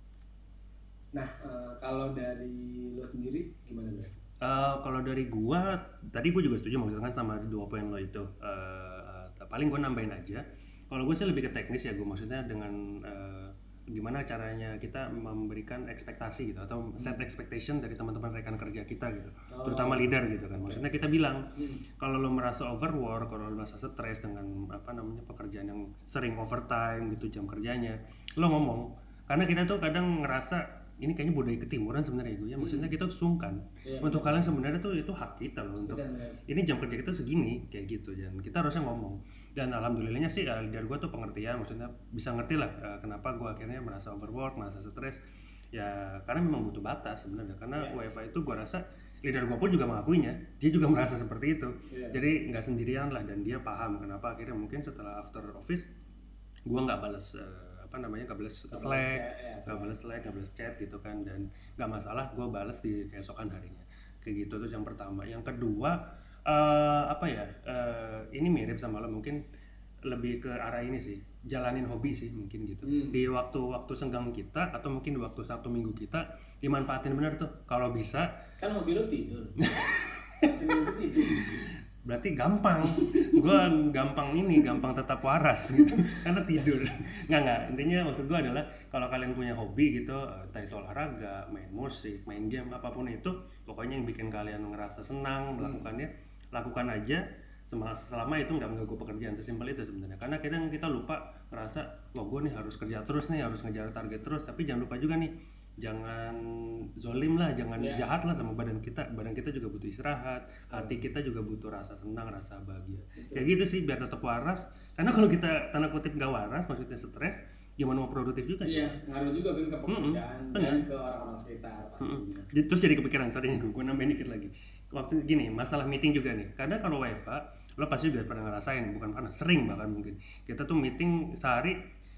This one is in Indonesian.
nah eh, kalau dari lo sendiri gimana Bre? Eh, kalau dari gua tadi gua juga setuju maksudnya kan sama dua poin lo itu Eh, eh, paling gua nambahin aja kalau gua sih lebih ke teknis ya gua maksudnya dengan eh, gimana caranya kita memberikan ekspektasi gitu atau set expectation dari teman-teman rekan kerja kita gitu terutama leader gitu kan maksudnya kita bilang kalau lo merasa overwork kalau lo merasa stres dengan apa namanya pekerjaan yang sering overtime gitu jam kerjanya lo ngomong karena kita tuh kadang ngerasa ini kayaknya budaya ketimuran sebenarnya itu ya maksudnya kita tuh sungkan untuk kalian sebenarnya tuh itu hak kita loh untuk Dan, eh, ini jam kerja kita segini kayak gitu dan kita harusnya ngomong dan alhamdulillahnya sih eh, leader gue tuh pengertian maksudnya bisa ngerti lah eh, kenapa gue akhirnya merasa overwork merasa stres ya karena memang butuh batas sebenarnya karena WFA itu gue rasa leader gue pun juga mengakuinya dia juga merasa seperti itu jadi nggak sendirian lah dan dia paham kenapa akhirnya mungkin setelah after office gue nggak balas eh, apa namanya nggak balas slack nggak balas like nggak balas chat gitu kan dan nggak masalah gue balas di keesokan harinya kayak gitu terus yang pertama yang kedua eh, apa ya eh, ini mirip sama lo mungkin lebih ke arah ini sih jalanin hobi sih mungkin gitu di waktu-waktu senggang kita atau mungkin di waktu satu minggu kita dimanfaatin bener tuh kalau bisa kan hobi lo tidur Hobi lo tidur berarti gampang gua gampang ini gampang tetap waras gitu karena tidur nggak nggak intinya maksud gua adalah kalau kalian punya hobi gitu eh, entah itu olahraga main musik main game apapun itu pokoknya yang bikin kalian ngerasa senang melakukannya lakukan aja sema- selama itu nggak mengganggu pekerjaan sesimpel itu sebenarnya karena kadang kita lupa ngerasa wah gua nih harus kerja terus nih harus ngejar target terus tapi jangan lupa juga nih jangan zolim lah, jangan jahat lah sama badan kita. Badan kita juga butuh istirahat, hati kita juga butuh rasa senang, rasa bahagia. Kayak gitu sih biar tetap waras. Karena kalau kita tanda kutip gak waras, maksudnya stres, gimana mau produktif juga sih. iya ngaruh juga kan ke pekerjaan dan ke orang-orang sekitar pastinya Jadi- Terus jadi kepikiran, sorry gue, gue nambahin dikit lagi. Waktu gini, masalah meeting juga nih. Kadang kalau WFA, lo pasti udah pernah ngerasain, bukan pernah, sering bahkan mungkin. Kita tuh meeting sehari,